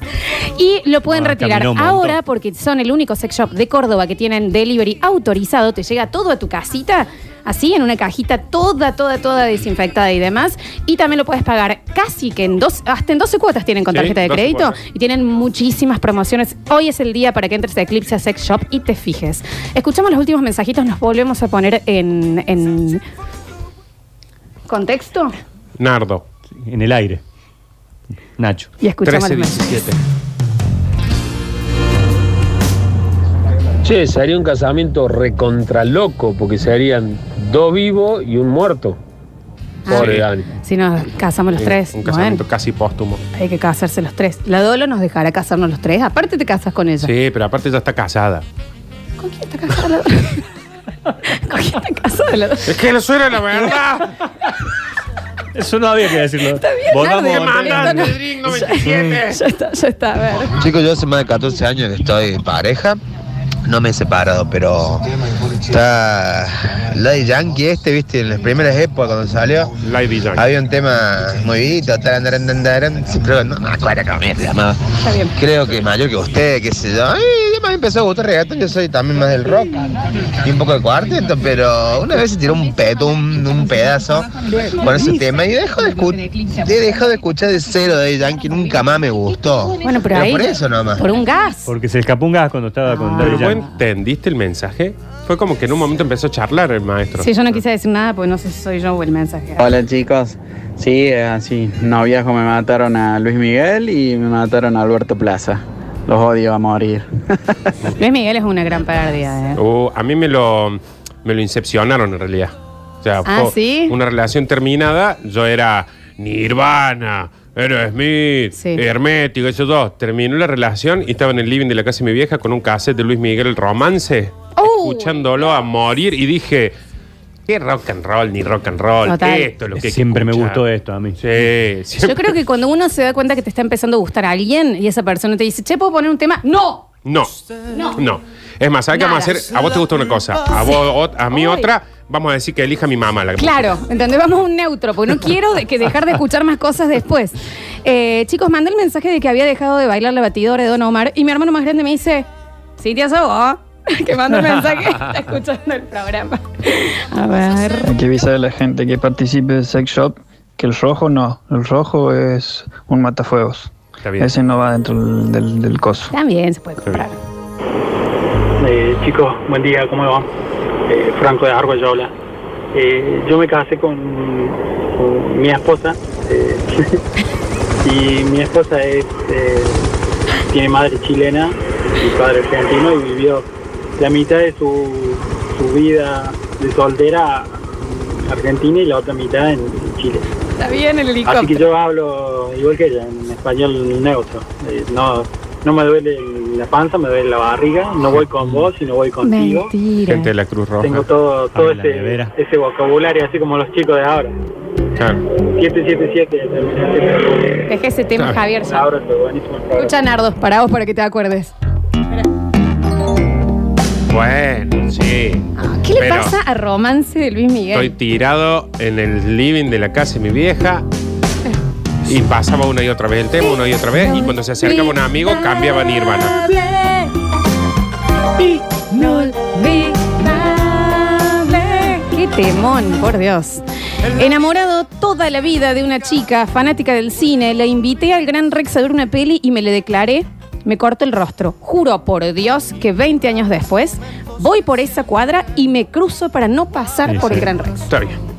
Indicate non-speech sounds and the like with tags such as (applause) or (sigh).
Y lo pueden Ah, retirar caminó un montón. ahora porque son el único sex shop de Córdoba que tienen delivery autorizado. Te llega todo a tu casita, así, en una cajita toda, toda, toda desinfectada y demás. Y también lo puedes pagar casi que en dos, hasta en 12 cuotas tienen con Sí, tarjeta de 12 crédito. cuotas. Y tienen muchísimas promociones. Hoy es el día para que entres a Eclipse a Sex Shop y te fijes. Escuchamos los últimos mensajitos, nos volvemos a poner en, en contexto Nardo. En el aire. Nacho. y escuchamos los mensajes. 13-17. Che, se haría un casamiento recontra loco, porque se harían dos vivos y un muerto. Ah. Pobre Sí. Dani. Si nos casamos los tres, Un bueno. casamiento casi póstumo. Hay que casarse los tres. La Dolo nos dejará casarnos los tres. Aparte te casas con ella. Sí, pero aparte ya está casada. ¿Con quién está casada la Dolo? (laughs) ¿Con quién está casada la Dolo? Es que no suena la verdad. Eso no había que decirlo. Está bien, Volvamos Nardi, a- manda. Mandan el drink 97. Ya está, ya está. A ver. Chicos, yo hace más de 14 años que estoy en pareja. No me he separado, pero está Lady Yankee este, viste, en las primeras épocas cuando salió. (laughs) Lady Young. Había un tema muy visto, taran, taran, taran, taran. creo, no me acuerdo cómo se llamaba. Está bien. Creo que mayor que usted, qué sé yo. Ay, además me empezó a gustar reggaetón, yo soy también más del rock y un poco de cuarteto, pero una vez se tiró un peto, un, un pedazo con ese tema y dejo de, escu- he dejado de escuchar de cero de Yankee, nunca más me gustó. Bueno, pero Pero ahí. por eso nomás. Por un gas. Porque se escapó un gas cuando estaba con Ah. Daddy Pero vos Yankee. entendiste el mensaje. Fue como que en un momento empezó a charlar el maestro. Sí, yo no quise decir nada porque no sé si soy yo o el mensaje. Hola chicos, sí, eh, así, noviazgo me mataron a Luis Miguel y me mataron a Alberto Plaza. Los odio a morir. Luis Miguel es una gran pérdida. ¿eh? O Uh, a mí me lo, me lo incepcionaron en realidad. O sea, Ah, fue ¿sí? una relación terminada. Yo era Nirvana, era Smith, Sí. Hermético, esos dos. Terminó la relación y estaba en el living de la casa de mi vieja con un cassette de Luis Miguel, el romance, Uh. escuchándolo a morir. Y dije, ¿qué rock and roll, ni rock and roll? Total. Esto es lo que hay que Siempre me escuchar". gustó esto a mí. Sí, siempre. Yo creo que cuando uno se da cuenta que te está empezando a gustar a alguien y esa persona te dice, che, ¿puedo poner un tema? ¡No! No. No. No. Es más, ¿sabes qué vamos a Nada. hacer? A vos te gusta una cosa, a vos ot- a mí Ay. otra. Vamos a decir que elija mi mamá la que Claro, ¿entendés? Vamos a un neutro, porque no quiero de- que dejar de escuchar más cosas después. Eh, chicos, mandé el mensaje de que había dejado de bailar la batidora de Don Omar y mi hermano más grande me dice, sí, te hace vos, (laughs) que manda un mensaje, está escuchando el programa. A ver. Hay que avisar a la gente que participe del sex shop que el rojo no, el rojo es un matafuegos. Está bien. Ese no va dentro del, del- del coso. También se puede comprar. Eh, chicos, buen día, ¿cómo va? Eh, Franco de Argoyola. Eh, yo me casé con, con mi esposa eh, y mi esposa es, eh, tiene madre chilena y padre argentino y vivió la mitad de su, su vida de soltera en Argentina y la otra mitad en Chile. Está bien el Así que helicóptero. yo hablo igual que ella, en español neutro. Eh, no, no me duele la panza, me duele la barriga. No voy con vos y no voy contigo. Mm. Mentira. Gente de la Cruz Roja. Tengo todo, todo Ah, en la ese, nevera. ese vocabulario, así como los chicos de ahora. Claro. 777, terminaste. Deja ese tema, Claro. Javier. ya. Ahora estoy buenísimo. Escucha, Nardos, para vos para que te acuerdes. Bueno, sí. Ah, ¿Qué le Pero pasa a Romance de Luis Estoy Miguel? tirado en el living de la casa de mi vieja. Y pasaba una y otra vez el tema, una y otra vez. ¿Eh? Y cuando se acercaba un amigo, cambiaba Nirvana. Inolvidable. Qué temón, por Dios. Enamorado toda la vida de una chica fanática del cine, la invité al Gran Rex a ver una peli y me le declaré, me corto el rostro. Juro por Dios que 20 años después voy por esa cuadra y me cruzo para no pasar Sí, por el sí. Gran Rex. Está bien.